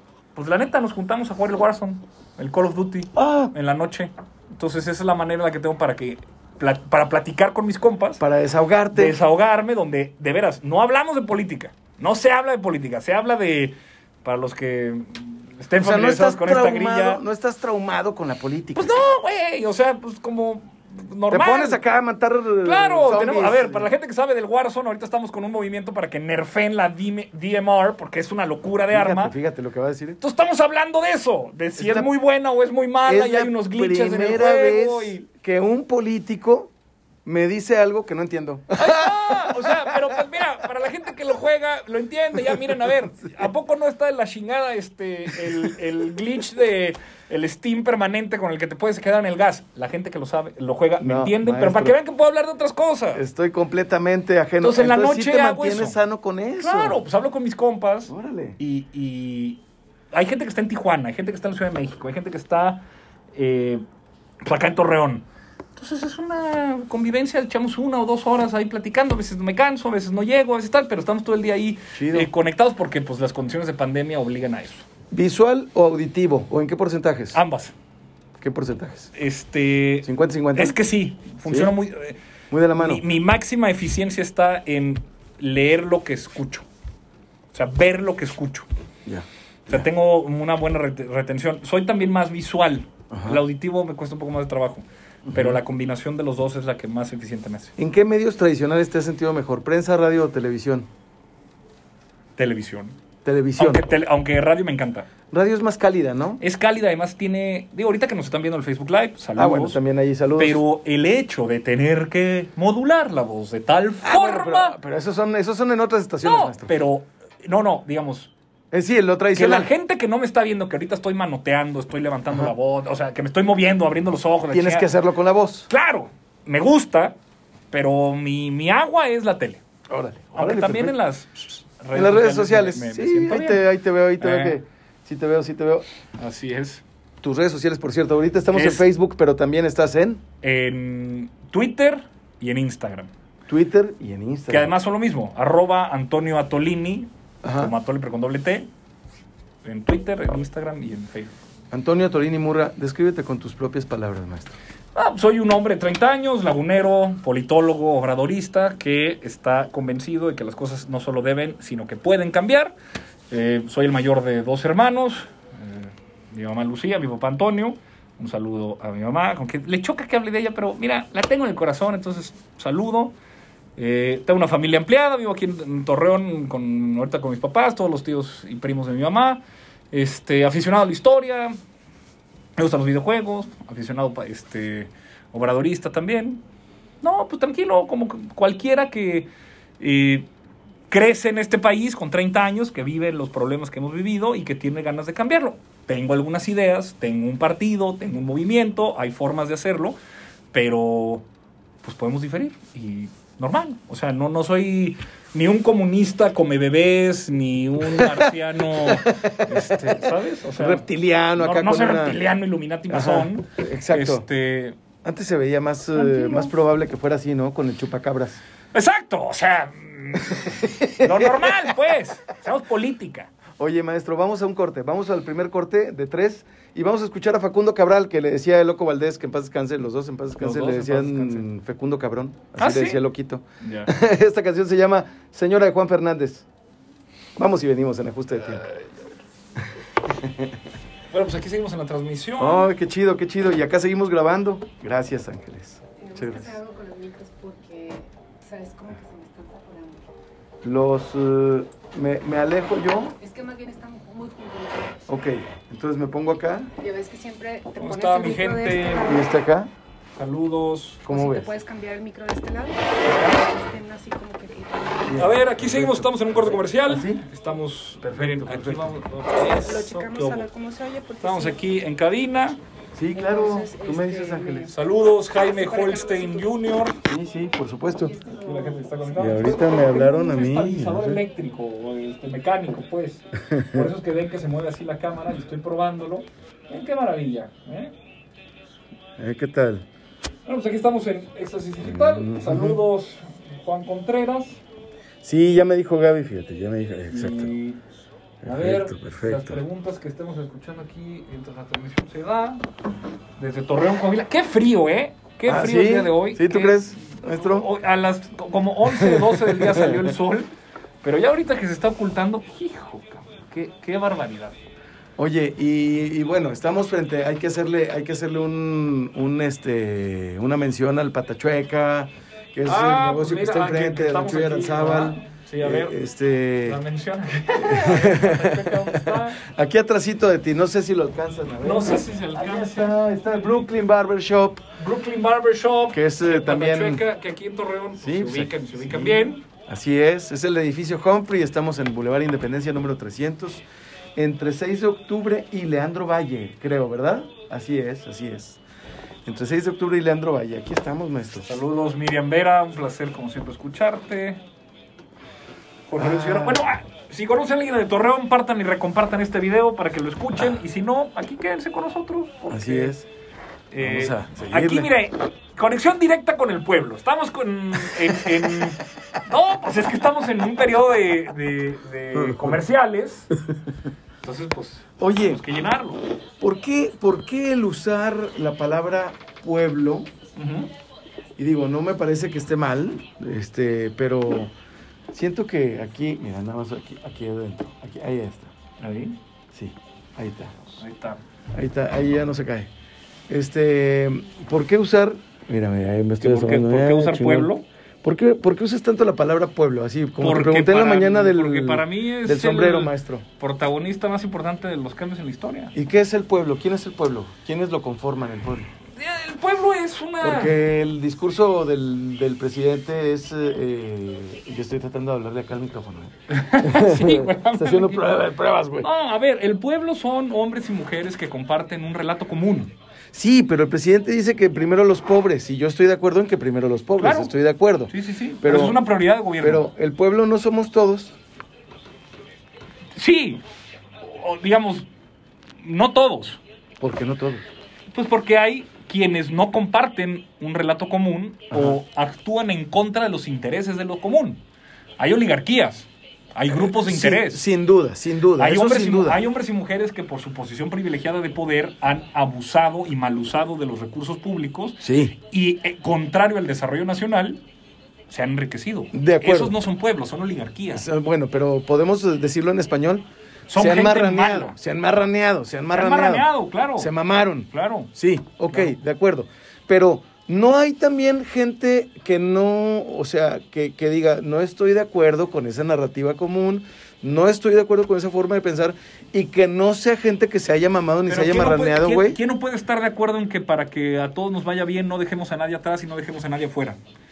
pues la neta, nos juntamos a jugar el Warzone, el Call of Duty Ah, en la noche. Entonces esa es la manera en la que tengo para que pla- para platicar con mis compas, para desahogarte. desahogarme, donde de veras no hablamos de política, no se habla de política, se habla de para los que o sea, estén no familiarizados estás, con esta grilla. traumado, no estás traumado con la política. Pues no, güey, o sea, pues como Te normal. pones acá a matar. eh, Claro, zombies. tenemos, a ver, para la gente que sabe del Warzone, ahorita estamos con un movimiento para que nerfen la DM DMR, porque es una locura de Fíjate, arma. Fíjate lo que va a decir. ¿eh? Entonces estamos hablando de eso, de si Es es, la- muy buena o es muy mala, es y la hay unos glitches en el primera juego. vez y- que un político me dice algo que no entiendo. Ah, o sea, pero pues mira, para la gente que lo juega, lo entiende, ya miren, a ver, ¿a poco no está en la chingada este el, el glitch de el Steam permanente con el que te puedes quedar en el gas? La gente que lo sabe, lo juega, me No, entienden, pero maestro. para que vean que puedo hablar de otras cosas. Estoy completamente ajeno. Entonces, en la sí noche te hago mantienes eso. sano con eso. Claro, pues hablo con mis compas. Órale. Y, y hay gente que está en Tijuana, hay gente que está en la Ciudad de México, hay gente que está eh, pues, acá en Torreón. Entonces es una convivencia, echamos una o dos horas ahí platicando, a veces me canso, a veces no llego, a veces tal, pero estamos todo el día ahí Chido. eh, conectados porque pues las condiciones de pandemia obligan a eso. ¿Visual o auditivo? ¿O en qué porcentajes? Ambas. ¿Qué porcentajes? Este 50-50. es que sí, funciona muy eh, Muy de la mano. Mi, mi máxima eficiencia está en leer lo que escucho. O sea, ver lo que escucho. Ya. O sea, tengo una buena rete- retención. Soy también más visual. Ajá. El auditivo me cuesta un poco más de trabajo. Pero la combinación de los dos es la que más eficiente me hace. ¿En qué medios tradicionales te has sentido mejor? ¿Prensa, radio o televisión? Televisión. Televisión. Aunque, Eh, tele- aunque radio me encanta. Radio es más cálida, ¿no? Es cálida, además tiene... Digo, ahorita que nos están viendo el Facebook Live, saludos. Ah, bueno, también ahí saludos. Pero el hecho de tener que modular la voz de tal Ah, bueno, forma... pero, pero esos son, esos son en otras estaciones, no, maestro. pero... No, no, digamos, Eh, sí, lo que tradicional. la gente que no me está viendo, que ahorita estoy manoteando, estoy levantando la voz, o sea, que me estoy moviendo, abriendo los ojos. la Tienes chingada. que hacerlo con la voz. Claro, me gusta, pero mi, mi agua es la tele. Órale. Aunque órale, también perfecto. en las En las redes sociales. me- me- me sí, siento ahí bien. te, ahí te veo, ahí te veo Eh. que. Sí te veo, sí te veo. Así es. Tus redes sociales, por cierto, ahorita estamos en Es- Facebook, pero también estás en En Twitter y en Instagram. Twitter y en Instagram. Que además son lo mismo. Arroba Antonio Atolini, Ajá. como Atoli pero con doble T. En Twitter, en Instagram y en Facebook. Antonio Torini Murra, descríbete con tus propias palabras, maestro. Ah, soy un hombre de 30 años, lagunero, politólogo, obradorista, que está convencido de que las cosas no solo deben, sino que pueden cambiar. Eh, soy el mayor de dos hermanos, eh, mi mamá Lucía, mi papá Antonio. Un saludo a mi mamá, con que le choca que hable de ella, pero mira, la tengo en el corazón, entonces saludo. Eh, tengo una familia ampliada, vivo aquí en, en Torreón con, ahorita con mis papás, todos los tíos y primos de mi mamá. Este, aficionado a la historia, me gustan los videojuegos, aficionado pa- este obradorista también. No, pues tranquilo, como cu- cualquiera que eh, crece en este país con 30 años, que vive los problemas que hemos vivido y que tiene ganas de cambiarlo. Tengo algunas ideas, tengo un partido, tengo un movimiento, hay formas de hacerlo, pero pues podemos diferir y normal. O sea, no, no soy ni un comunista come bebés, ni un marciano, este, ¿sabes? O sea, reptiliano, no, acá no con soy una- reptiliano, Illuminati, Ajá, masón. exacto. Este, Antes se veía más, eh, Tranquilo. más probable que fuera así, ¿no? Con el chupacabras. exacto, o sea, mm, lo normal, pues. Hacemos política. Oye, maestro, vamos a un corte. Vamos al primer corte de tres y vamos a escuchar a Facundo Cabral, que le decía el loco Valdés que en paz descanse, los dos en paz descanse, dos le en paz decían descanse. Fecundo Cabrón. Así Ah, le ¿sí? decía loquito. Esta canción se llama Señora de Juan Fernández. Vamos y venimos en ajuste de tiempo. Bueno, pues aquí seguimos en la transmisión. Ay, qué chido, qué chido. Y acá seguimos grabando. Gracias, Ángeles. Tenemos Muchas que hacer gracias. algo con los micros porque, ¿sabes? Como que se me están saturando. Los. eh, me, me alejo yo. Es que más bien están muy juntos. Ok, entonces me pongo acá Ya ves que siempre te ¿Cómo pones está el mi micro gente? de este y lado este acá. Saludos. ¿Cómo o si ves? te puedes cambiar el micro de este lado. que Estén así como que... A ver, aquí seguimos, estamos en un corte comercial. ¿Así? Estamos. Perfecto, ¿Ah, perfecto. Lo checamos a ver cómo se oye. Porque Estamos sí. aquí en cabina. Sí, claro. Entonces, Tú me este, dices, Ángeles. Saludos, Jaime Holstein Jr. Sí, sí, por supuesto. este, Aquí la gente está conectada. Y ahorita me hablaron a Un mí. estabilizador no sé. eléctrico, o, este, mecánico, pues. Por eso es que ven que se mueve así la cámara y estoy probándolo. Miren qué maravilla. ¿eh? Eh, ¿Qué tal? Bueno, pues aquí estamos en Éxtasis Digital. Saludos, Juan Contreras. Sí, ya me dijo Gaby, fíjate, ya me dijo. Exacto. Y, a ver, Perfecto, las perfecto. preguntas que estemos escuchando aquí mientras la transmisión se da. Desde Torreón, Coahuila. Qué frío, ¿eh? Qué Ah, frío ¿sí? el día de hoy. ¿Sí, tú Qué- crees, maestro? Hoy A las como 11, 12 del día salió el sol. Pero ya ahorita que se está ocultando, hijo, cabrón, qué, qué barbaridad. Oye, y, y bueno, estamos frente, hay que hacerle, hay que hacerle un, un este, una mención al Patachueca, que es el negocio pues mira, que está ah, que- enfrente que de la estamos Chuya aquí, Aranzábal. ¿verdad? Sí, a ver, Eh, este, la mención. ¿Dónde está? aquí atrasito de ti, no sé si lo alcanzan a ver. No sé si se Ahí alcanza. está, está el Brooklyn Barbershop, Brooklyn Barbershop. que es eh, también... Patachueca, que aquí en Torreón pues, Sí, se pues, ubican, se sí. ubican bien. Así es, es el edificio Humphrey, estamos en Boulevard Independencia número 300, entre 6 de octubre y Leandro Valle, creo, ¿verdad? Así es, así es. Entre 6 de octubre y Leandro Valle, aquí estamos, maestro. Saludos Miriam Vera, un placer como siempre escucharte. Jorge Luis Ah. Figueroa. Bueno, ah, si conocen a alguien de Torreón, partan y recompartan este video para que lo escuchen. Y si no, aquí quédense con nosotros. porque, Así es. eh, Vamos a seguirle. aquí, mire, conexión directa con el pueblo. Estamos con. En, en- no, pues es que estamos en un periodo de, de- de comerciales. Entonces, pues, Oye, tenemos que llenarlo. ¿por qué, ¿por qué el usar la palabra pueblo? Ujú. Y digo, no me parece que esté mal, este, pero siento que aquí, mira, nada más aquí, aquí adentro, aquí, ahí está, Ahí, sí, ahí está. ahí está. Ahí está, ahí ya no se cae. Este, ¿por qué usar? Mira, mira, ahí me estoy ¿Por qué, asomando. por qué Ah, usar chingón. pueblo? ¿Por qué, por qué usas tanto la palabra pueblo? Así, como te Porque pregunté en la para- mañana del, porque para mí es del el- sombrero, maestro. protagonista más importante de los cambios en la historia. ¿Y qué es el pueblo? ¿Quién es el pueblo? ¿Quiénes lo conforman el pueblo? El pueblo es una... Porque el discurso del, del presidente es... eh, eh, yo estoy tratando de hablarle acá al micrófono. ¿eh? Sí, güey, Está haciendo aquí. pruebas, pruebas, güey. No, a ver, el pueblo son hombres y mujeres que comparten un relato común. Sí, pero el presidente dice que primero los pobres. Y yo estoy de acuerdo en que primero los pobres. Claro. Estoy de acuerdo. Sí, sí, sí. Pero- Pero es una prioridad del gobierno. Pero el pueblo no somos todos. Sí, o, digamos, no todos. Porque no todos. Pues porque hay quienes no comparten un relato común o actúan en contra de los intereses de lo común. Hay oligarquías, hay grupos de interés. Sin, sin duda, sin duda. Hay eso hombres, sin y, mu- duda. hay hombres y mujeres que por su posición privilegiada de poder han abusado y mal usado de los recursos públicos Sí. y, eh, contrario al desarrollo nacional, se han enriquecido. De acuerdo. Esos no son pueblos, son oligarquías. Es- eh, Bueno, pero podemos decirlo en español. Son se han gente marraneado, mala. se han marraneado, se han han marraneado. marraneado, claro. Se mamaron. Claro. Sí, ok, Claro. de acuerdo. Pero no hay también gente que no, o sea, que, que diga, no estoy de acuerdo con esa narrativa común, no estoy de acuerdo con esa forma de pensar, y que no sea gente que se haya mamado ni Pero se haya ¿quién no puede- marraneado, quién- güey. ¿Quién no puede estar de acuerdo en que para que a todos nos vaya bien no dejemos a nadie atrás y no dejemos a nadie afuera?